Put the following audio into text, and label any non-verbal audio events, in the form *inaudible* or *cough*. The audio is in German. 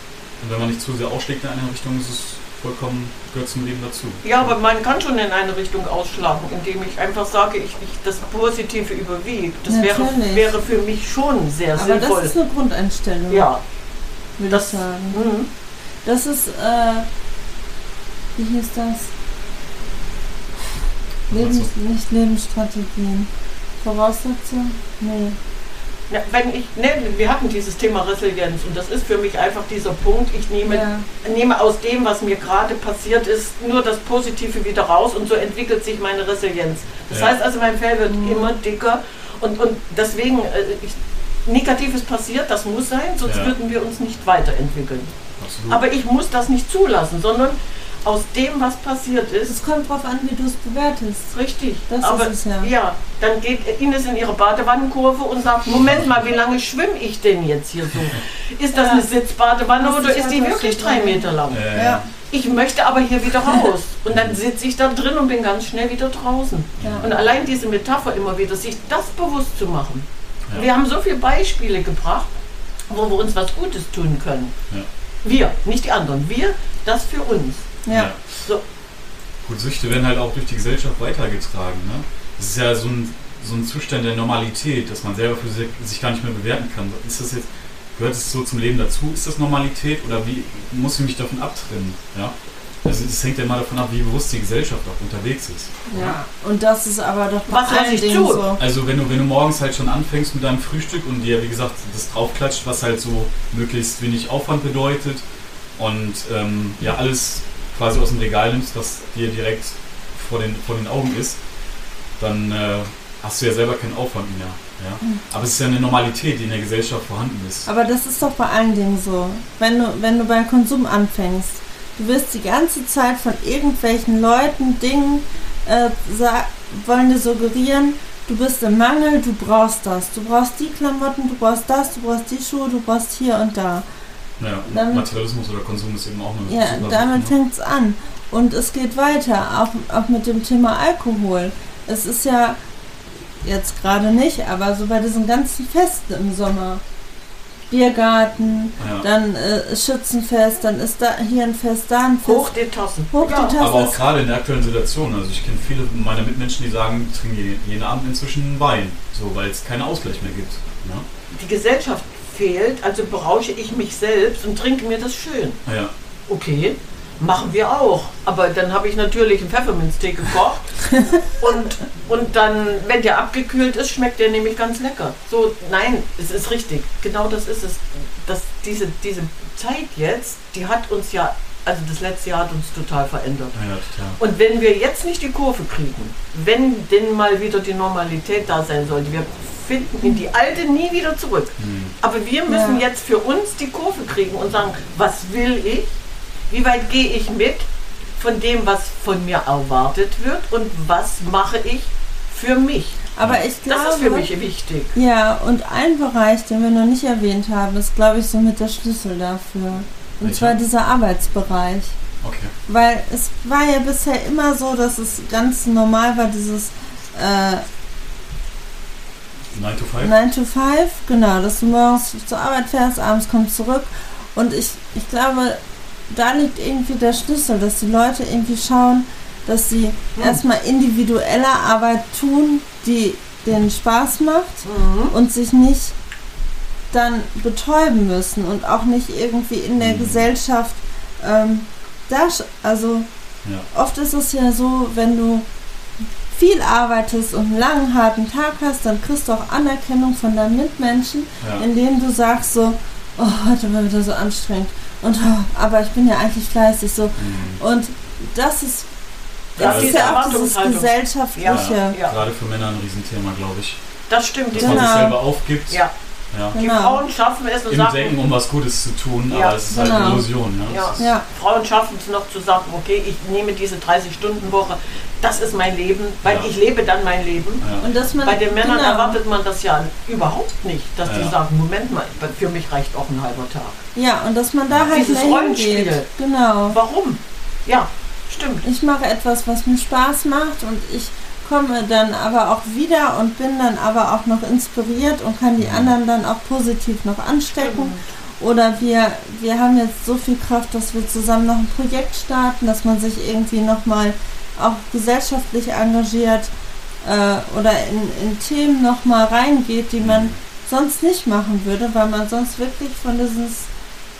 Und wenn man nicht zu sehr ausschlägt in eine Richtung, ist es vollkommen, gehört zum Leben dazu. ja, aber man kann schon in eine Richtung ausschlagen, indem ich einfach sage, ich, ich das Positive überwiegt. Das wäre, Natürlich. wäre für mich schon sehr aber sinnvoll. das ist eine Grundeinstellung, ja, würde ich das- sagen. mhm. Das ist, äh, wie hieß das? Lebens, nicht Lebensstrategien. Voraussetzung? Nee. Ja, wenn ich, ne, wir hatten dieses Thema Resilienz und das ist für mich einfach dieser Punkt, ich nehme, Ja. nehme aus dem, was mir gerade passiert ist, nur das Positive wieder raus und so entwickelt sich meine Resilienz. Das Ja. heißt also, mein Fell wird Mhm. immer dicker und, und deswegen, äh, ich, Negatives passiert, das muss sein, sonst Ja. würden wir uns nicht weiterentwickeln. Absolut. Aber ich muss das nicht zulassen, sondern aus dem, was passiert ist, Es kommt drauf an, wie du es bewertest. Richtig. Das aber ist es ja. dann geht Ines in ihre Badewannenkurve und sagt, Moment mal, wie lange schwimme ich denn jetzt hier so? Ist das Ja. eine Sitzbadewanne Das oder ist ist ja die wirklich drei Meter lang? Ja. Ich möchte aber hier wieder *laughs* raus. Und dann sitze ich da drin und bin ganz schnell wieder draußen. Ja. Und allein diese Metapher immer wieder, sich das bewusst zu machen. Ja. Wir haben so viele Beispiele gebracht, wo wir uns was Gutes tun können. Ja. Wir, nicht die anderen. Wir, das für uns. Ja. So. Gut, Süchte werden halt auch durch die Gesellschaft weitergetragen. Ne? Das ist ja so ein, so ein Zustand der Normalität, dass man selber für sich, sich gar nicht mehr bewerten kann. Ist das jetzt, gehört es so zum Leben dazu? Ist das Normalität oder wie muss ich mich davon abtrennen? Ja? Also es hängt ja immer davon ab, wie bewusst die Gesellschaft auch unterwegs ist. ja. Und das ist aber doch bei Was allen ich Dingen zu? so. Also wenn du, wenn du morgens halt schon anfängst mit deinem Frühstück und dir, wie gesagt, das draufklatscht, was halt so möglichst wenig Aufwand bedeutet und ähm, ja alles quasi aus dem Regal nimmst, was dir direkt vor den, vor den Augen ist, dann äh, hast du ja selber keinen Aufwand mehr. Ja? Aber es ist ja eine Normalität, die in der Gesellschaft vorhanden ist. Aber das ist doch bei allen Dingen so. Wenn du, wenn du beim Konsum anfängst, du wirst die ganze Zeit von irgendwelchen Leuten, Dingen, äh, wollen dir suggerieren, du bist im Mangel, du brauchst das. Du brauchst die Klamotten, du brauchst das, du brauchst die Schuhe, du brauchst hier und da. Ja, Damit- Materialismus oder Konsum ist eben auch eine Ja, damit ne? fängt es an. Und es geht weiter, auch, auch mit dem Thema Alkohol. Es ist ja jetzt gerade nicht, aber so bei diesen ganzen Festen im Sommer. Biergarten, Ja. dann äh, Schützenfest, dann ist da hier ein Fest, da ein Fest. Hoch die Tassen. Hoch die ja. Tassen. Aber auch gerade in der aktuellen Situation. Also ich kenne viele meiner Mitmenschen, die sagen, die trinken je- jeden Abend inzwischen Wein, so weil es keinen Ausgleich mehr gibt. Ne? Die Gesellschaft fehlt, also berausche ich mich selbst und trinke mir das schön. Ja, Okay, machen wir auch. Aber dann habe ich natürlich einen Pfefferminztee gekocht. *laughs* und, und dann, wenn der abgekühlt ist, schmeckt der nämlich ganz lecker. So, nein, es ist richtig. Genau das ist es. Das, diese, diese Zeit jetzt, die hat uns ja, also das letzte Jahr hat uns total verändert. ja, total. Und wenn wir jetzt nicht die Kurve kriegen, wenn denn mal wieder die Normalität da sein sollte, wir finden in die alte nie wieder zurück. Hm. Aber wir müssen Ja. jetzt für uns die Kurve kriegen und sagen, was will ich? Wie weit gehe ich mit von dem, was von mir erwartet wird und was mache ich für mich? Aber ich glaube, Das ist für mich wichtig. ja, und ein Bereich, den wir noch nicht erwähnt haben, ist, glaube ich, somit der Schlüssel dafür. Und Welcher? zwar dieser Arbeitsbereich. Okay. Weil es war ja bisher immer so, dass es ganz normal war, dieses äh, 9 to 5? 9 to 5, genau, dass du morgens zur Arbeit fährst, abends kommst zurück. Und ich, ich glaube, da liegt irgendwie der Schlüssel, dass die Leute irgendwie schauen, dass sie Hm. erstmal individuelle Arbeit tun, die denen Spaß macht Mhm. und sich nicht dann betäuben müssen und auch nicht irgendwie in der Mhm. Gesellschaft ähm, da, sch- also Ja. oft ist es ja so, wenn du viel arbeitest und einen langen, harten Tag hast, dann kriegst du auch Anerkennung von deinen Mitmenschen, Ja. indem du sagst so, oh, heute war wieder so anstrengend und oh, aber ich bin ja eigentlich fleißig so Mhm. und das ist Ja, das ist diese ja auch dieses gesellschaftliche. Ja. Ja. Gerade für Männer ein Riesenthema, glaube ich. Das stimmt. Dass Die, man sich Genau. selber aufgibt. ja, Ja. die Genau. Frauen schaffen es und Im sagen, Denken, um was Gutes zu tun, Ja. aber es ist halt Genau. eine Illusion. Ja. Ja. Ja, Frauen schaffen es noch zu sagen, okay, ich nehme diese 30-Stunden-Woche, das ist mein Leben, weil Ja. ich lebe dann mein Leben. Ja. und dass man Bei den Männern genau. erwartet man das ja überhaupt nicht, dass die sagen, Moment mal, für mich reicht auch ein halber Tag. Ja, und dass man da halt Dieses. Rollenspiel. Genau. Warum? Ja, stimmt. Ich mache etwas, was mir Spaß macht und ich komme dann aber auch wieder und bin dann aber auch noch inspiriert und kann die anderen dann auch positiv noch anstecken. Oder wir, wir haben jetzt so viel Kraft, dass wir zusammen noch ein Projekt starten, dass man sich irgendwie nochmal auch gesellschaftlich engagiert äh, oder in, in Themen nochmal reingeht, die man sonst nicht machen würde, weil man sonst wirklich von dieses